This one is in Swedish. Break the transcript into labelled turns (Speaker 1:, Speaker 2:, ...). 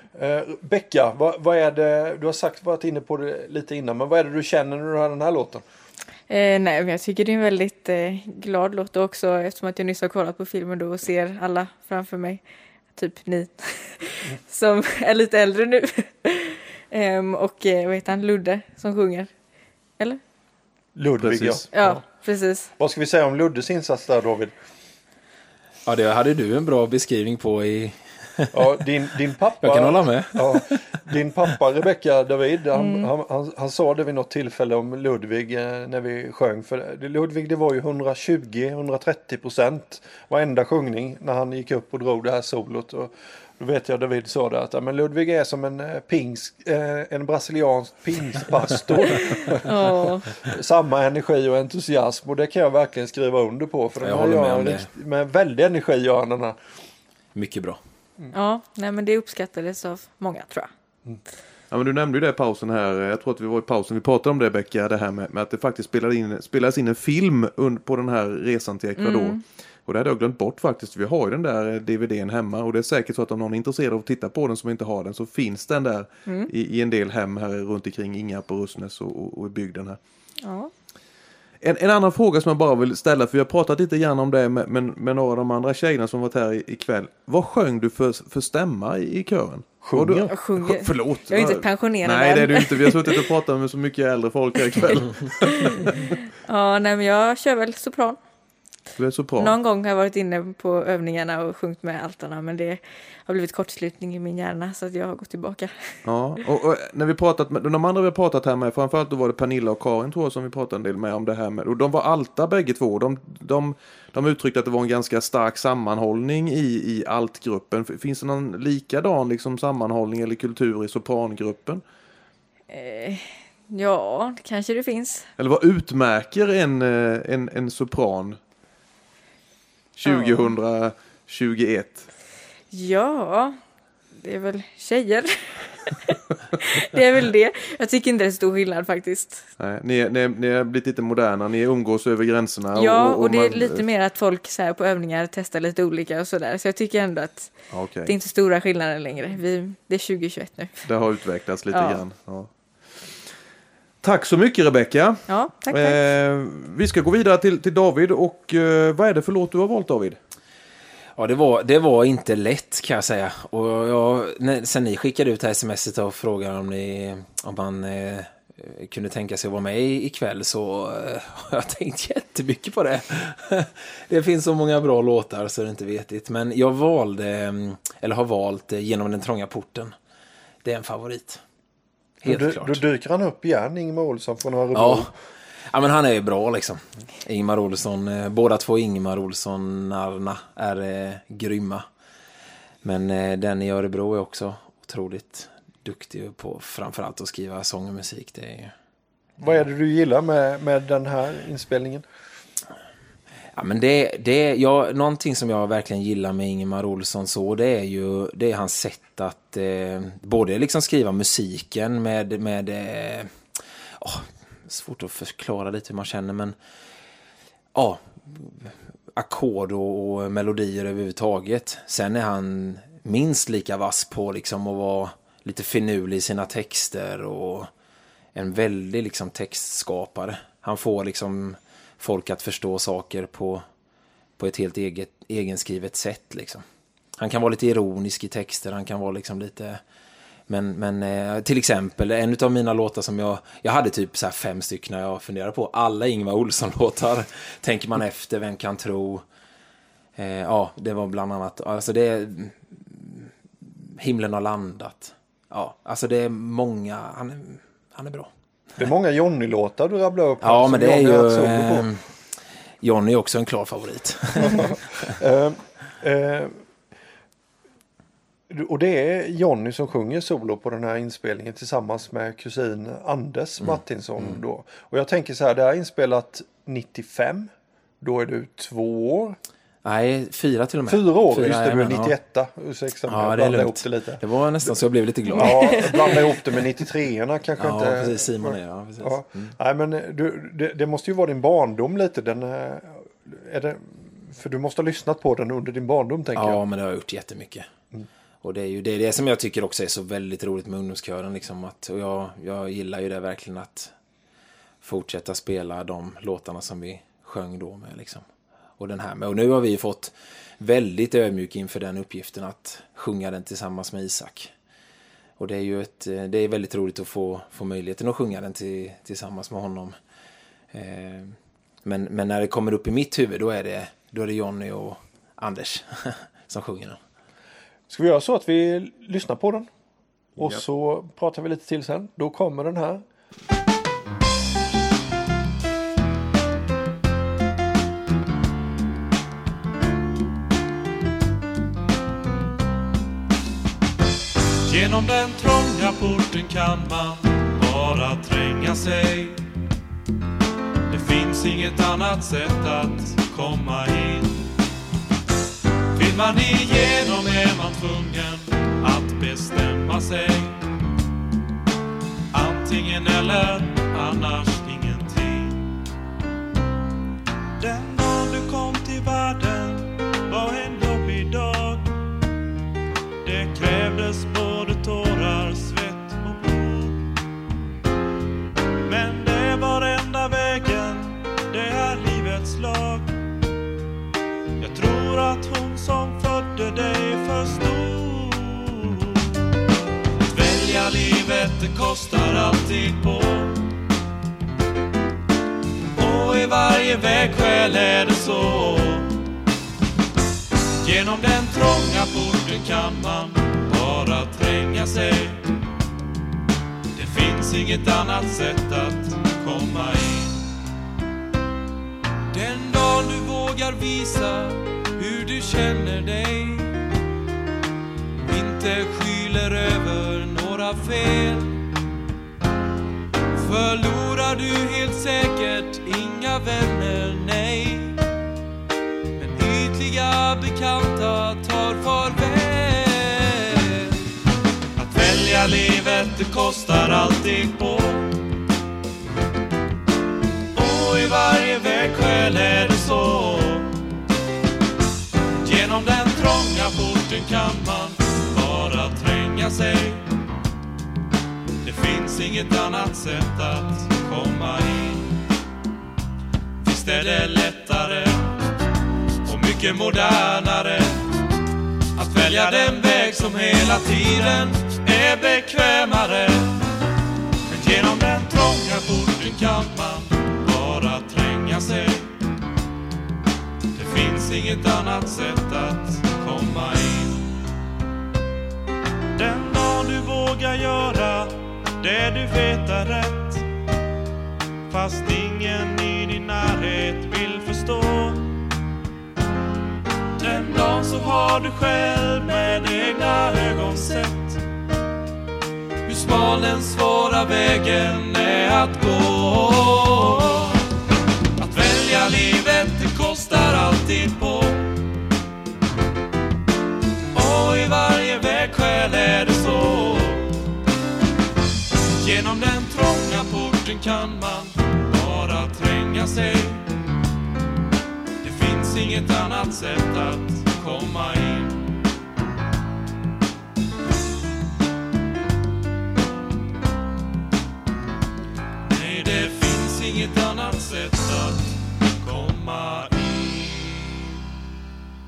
Speaker 1: Eh, Becka, vad, vad är det, du har sagt varit inne på det lite innan, men vad är det du känner när du hör den här låten?
Speaker 2: Eh, nej, men jag tycker det är en väldigt eh, glad låt också eftersom att jag nyss har kollat på filmen då och ser alla framför mig. Typ ni. som är lite äldre nu. Ehm, och eh, vad heter han, Ludde som sjunger. Eller?
Speaker 1: Ludvig
Speaker 3: Precis.
Speaker 1: ja.
Speaker 2: Ja, precis.
Speaker 1: Vad ska vi säga om Luddes insats där David?
Speaker 4: Ja, det hade du en bra beskrivning på i...
Speaker 1: Ja, din, din pappa.
Speaker 4: Jag kan hålla med.
Speaker 1: Ja, din pappa Rebecca David, han,
Speaker 2: Mm.
Speaker 1: han, han, han sa det vid något tillfälle om Ludvig eh, när vi sjöng. För Ludvig det var ju 120-130 procent varenda sjungning när han gick upp och drog det här solot. Och då vet jag David sa det att ja, men Ludvig är som en eh, pingst, eh, en brasiliansk pingstpastor.
Speaker 2: Ja,
Speaker 1: Samma energi och entusiasm och det kan jag verkligen skriva under på. För den
Speaker 4: Jag
Speaker 1: här
Speaker 4: håller med
Speaker 1: han
Speaker 4: om det.
Speaker 1: med väldig energi gör han den här.
Speaker 4: Mycket bra.
Speaker 2: Ja nej, men det uppskattades av många tror jag.
Speaker 3: Ja, men du nämnde ju det i pausen här. Jag tror att vi var i pausen. Vi pratade om det Becka, det här med, med att det faktiskt spelade in, spelades in en film på den här resan till Ecuador. Och det hade jag glömt bort faktiskt. Vi har ju den där DVDn hemma och det är säkert så att om någon är intresserad av att titta på den som inte har den så finns den där i, i en del hem här runt omkring Ingarp och Rustnäs och, och, och i bygden här.
Speaker 2: Ja.
Speaker 3: En, en annan fråga som jag bara vill ställa, för vi har pratat lite grann om det med, med, med några av de andra tjejerna som varit här i- ikväll. Vad sjöng du för, för stämma i, i kören?
Speaker 1: Sjunger?
Speaker 2: Jag sjunger.
Speaker 3: Förlåt.
Speaker 2: Jag är inte pensionerad
Speaker 3: Nej, det är
Speaker 2: än.
Speaker 3: du inte. Vi har suttit och pratat med så mycket äldre folk här ikväll.
Speaker 2: Ja, nej, men jag kör väl sopran.
Speaker 3: Du är så bra.
Speaker 2: Någon gång har jag varit inne på övningarna och sjungit med altarna men det har blivit kortslutning i min hjärna så att jag har gått tillbaka.
Speaker 3: Ja, och, och när vi pratat med de andra vi har pratat här med, framförallt då var det Pernilla och Karin tror jag som vi pratade en del med om det här med. Och de var alta bägge två. De, de, de uttryckte att det var en ganska stark sammanhållning i, i altgruppen. Finns det någon likadan liksom sammanhållning eller kultur i soprangruppen?
Speaker 2: Eh, ja, kanske det finns.
Speaker 3: Eller vad utmärker en, eh, en, en sopran 2021?
Speaker 2: Ja, det är väl tjejer. det är väl det. Jag tycker inte det är stor skillnad faktiskt.
Speaker 3: Nej, ni, är- ni, är- ni har blivit lite moderna, ni umgås över gränserna.
Speaker 2: Ja, och, det är
Speaker 3: man-
Speaker 2: lite mer att folk så här, på övningar testar lite olika och sådär. Så jag tycker ändå att
Speaker 3: okej.
Speaker 2: det är inte stora skillnader längre. Vi, det är 2021 nu.
Speaker 3: Det har utvecklats lite
Speaker 2: Ja.
Speaker 3: grann. Ja. Tack så mycket Rebecka.
Speaker 2: Ja, tack, tack.
Speaker 3: Eh, vi ska gå vidare till, till David och eh, vad är det för låt du har valt David?
Speaker 4: Ja, det var, det var inte lätt kan jag säga. Och jag, när, sen ni skickade ut det här smset och frågade om, ni, om man eh, kunde tänka sig att vara med i- ikväll så eh, har jag tänkt jättemycket på det. det finns så många bra låtar så det är inte vetigt. Men jag valde, mm, eller har valt eh, Genom den trånga porten. Det är en favorit. Helt
Speaker 1: då,
Speaker 4: klart.
Speaker 1: då dyker han upp igen, Ingemar Olsson från Örebro.
Speaker 4: Ja. ja, men han är ju bra liksom. Ingmar Olsson, eh, båda två Ingmar Olssonarna är eh, grymma. Men eh, den i Örebro är också otroligt duktig på framförallt att skriva sång och musik. Det är ju...
Speaker 1: Vad är det du gillar med, med den här inspelningen?
Speaker 4: Ja, men det, det, ja, någonting som jag verkligen gillar med Ingemar Olsson så det är ju det är hans sätt att eh, både liksom skriva musiken med, med eh, oh, svårt att förklara lite hur man känner men ja, ackord och, och melodier överhuvudtaget. Sen är han minst lika vass på liksom att vara lite finurlig i sina texter och en väldig liksom textskapare. Han får liksom folk att förstå saker på, på ett helt eget, egenskrivet sätt. Liksom. Han kan vara lite ironisk i texter, han kan vara liksom lite... Men, men eh, till exempel, en av mina låtar som jag... Jag hade typ så fem stycken när jag funderade på. Alla Ingvar Olsson-låtar. Tänker man efter, vem kan tro? Eh, ja, det var bland annat... Alltså det... Himlen har landat. Ja, alltså det är många... Han är, han är bra.
Speaker 1: Det är många Johnny-låtar du rabblar upp.
Speaker 4: Ja, men det är ju... Eh, Johnny är också en klar favorit.
Speaker 1: eh, eh, och det är Johnny som sjunger solo på den här inspelningen tillsammans med kusin Anders mm. Martinsson. Mm. Då. Och jag tänker så här, det här är inspelat 95. Då är du två år.
Speaker 4: Nej, fyra till och med.
Speaker 1: Fyra år, fyra, just det. Är 91. Ja,
Speaker 4: ursäkta, ja det är lugnt. Det, lite. det var nästan så jag blev lite glad.
Speaker 1: Ja, blanda ihop det med 93orna kanske
Speaker 4: ja,
Speaker 1: inte.
Speaker 4: Precis. Simon är, ja. Precis. Ja.
Speaker 1: Mm. Nej, men du, det, det, måste ju vara din barndom lite. Den, eh, är det, för du måste ha lyssnat på den under din barndom, tänker
Speaker 4: ja,
Speaker 1: jag.
Speaker 4: Ja, men det har jag gjort jättemycket. Mm. Och det är ju det, det som jag tycker också är så väldigt roligt med ungdomskören. Liksom, att, och jag, jag gillar ju det verkligen att fortsätta spela de låtarna som vi sjöng då med. Liksom. Och den här med. Och nu har vi fått väldigt ödmjuk inför den uppgiften att sjunga den tillsammans med Isak. Och det är ju ett, det är väldigt roligt att få, få möjligheten att sjunga den till, tillsammans med honom. Eh, men, men när det kommer upp i mitt huvud då är det, då är det Jonny och Anders som sjunger den.
Speaker 1: Ska vi göra så att vi lyssnar på den? Och ja. så pratar vi lite till sen. Då kommer den här.
Speaker 5: Genom den trånga porten kan man bara tränga sig. Det finns inget annat sätt att komma in. Vill man igenom är man tvungen att bestämma sig. Antingen eller, annars ingenting. Den dagen du kom till världen var en jobbig dag. Det krävs trånga porten kan man bara tränga sig. Det finns inget annat sätt att komma in. Den dag du vågar visa hur du känner dig. Inte skyler över några fel. Förlorar du helt säkert inga vänner, ytliga bekanta tar farväl Att välja livet, det kostar alltid på. Och i varje vägskäl är det så. Genom den trånga porten kan man bara tränga sig. Det finns inget annat sätt att komma in. Visst är det lättare mycket modernare att välja den väg som hela tiden är bekvämare. Men genom den trånga porten kan man bara tränga sig. Det finns inget annat sätt att komma in. Den dag du vågar göra det du vet är rätt. Fast ingen i din närhet vill förstå en plan så har du själv med egna ögon sett hur smal den svåra vägen är att gå. Att välja livet, det kostar alltid på. Och i varje vägskäl är det så. Genom den trånga porten kan man bara tränga sig Inget annat sätt att komma in. Nej, det finns inget annat sätt att komma in.